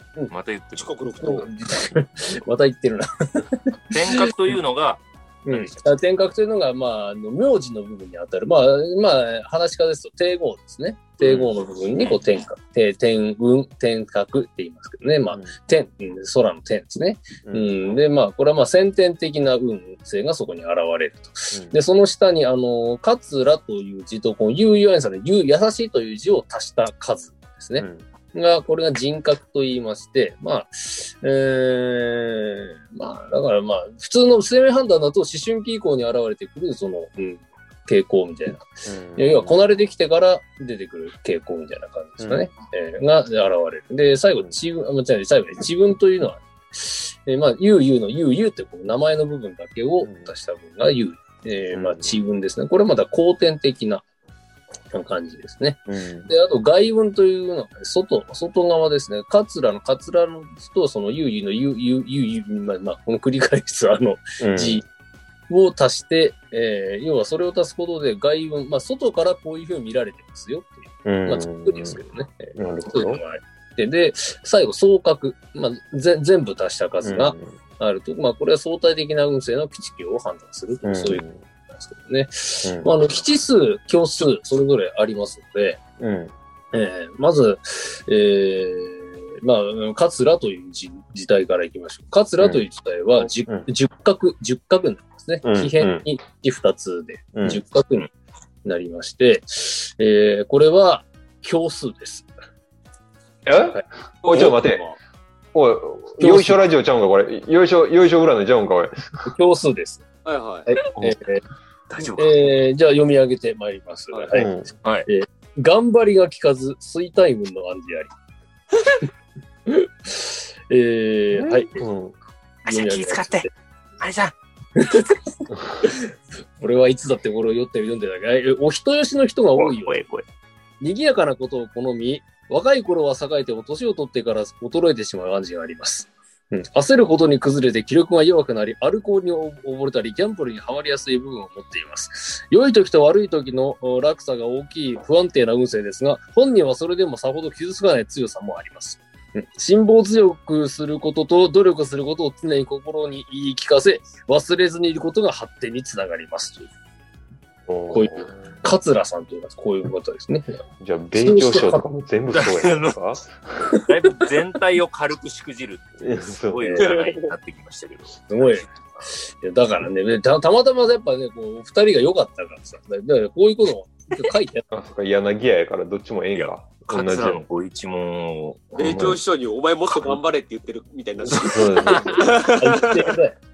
また言ってる。録そう。また言ってるな。天格というのが、うん、天格というのが、まあ、あの名字の部分に当たる、まあ、まあ、話し家ですと、定合ですね。定合の部分にこう天格、て天運、天格って言いますけどね。まあ、天、うん空の天ですね。うううんん、で、まあ、これはまあ、先天的な運勢がそこに現れると。で、その下に、あの、桂という字と、この、ゆうゆうあんさんの、ゆう、優しいという字を足した数ですね。うんが、これが人格と言いまして、まあ、えー、まあ、だからまあ、普通の生命判断だと思春期以降に現れてくる、その、うん、傾向みたいな。うん要は、こなれてきてから出てくる傾向みたいな感じですかね。えーが現れる。で、最後、自分、あ、間違えない最後ね、自分というのは、えーまあ、ゆうゆうのゆうゆうってこう名前の部分だけを出した分がゆう。えーまあ、うん自分ですね。これまだ後天的な感じですね。うんで、あと外運というのは、外、外側ですね。カツラの、カツラの字と、その、ゆうゆうの、ゆう、ゆう、ゆうゆう、まあ、まあ、この繰り返す、あの、うん字を足して、えー要はそれを足すことで外運、まあ、外からこういうふうに見られてますよっていう。うんまあ、ざっくりですけどね。えーなるそほういうどの。があってで、最後、総角。まあ、ぜ全部足した数がうんあると、まあ、これは相対的な運勢の基地級を判断すると、うんそういうことなんですけどね。うんまあ、あの、基地数、強数、それぞれありますので、うんえーまず、えーまあうん、桂という字字体からいきましょう。桂という字体はじゅうん十角、十角になりますね。うん奇変に字二つでうん十角になりまして、えーこれは強数です。えおいちょっと待ておい、よいしょラジオちゃうんか、これ。よいしょ、よいしょ占いちゃうんか、これ。強数です。はいはい。えー大丈夫かえーじゃあ読み上げてまいります。はいはいうん頑張りが効かず、衰退運の暗示あ り。えーはい。うん読み上げますて。兄さん。俺はいつだってこれを酔って読んでたけど、えお人よしの人が多いよ。おい。賑やかなことを好み、若い頃は栄えても年を取ってから衰えてしまう暗示があります。うん、焦ることに崩れて気力が弱くなり、アルコールに溺れたり、ギャンブルにはまりやすい部分を持っています。良い時と悪い時のお落差が大きい不安定な運勢ですが、本人はそれでもさほど傷つかない強さもあります。うん辛抱強くすることと努力することを常に心に言い聞かせ、忘れずにいることが発展につながります。ここういう。桂さんというのはこういう方ですね。じゃあ、勉強書とかも全部そうやんか。だいぶ全体を軽くしくじるっていうすごい占いになってきましたけど。すごい。いやだからねた、たまたまやっぱね、こう、二人が良かったからさ、だからこういうことを書いてあるあ、そっか、柳屋やからどっちもええんか。同じ桂やのん。ご一問を。米朝師匠にお前もっと頑張れって言ってるみたいになってる。そうですねっていうね、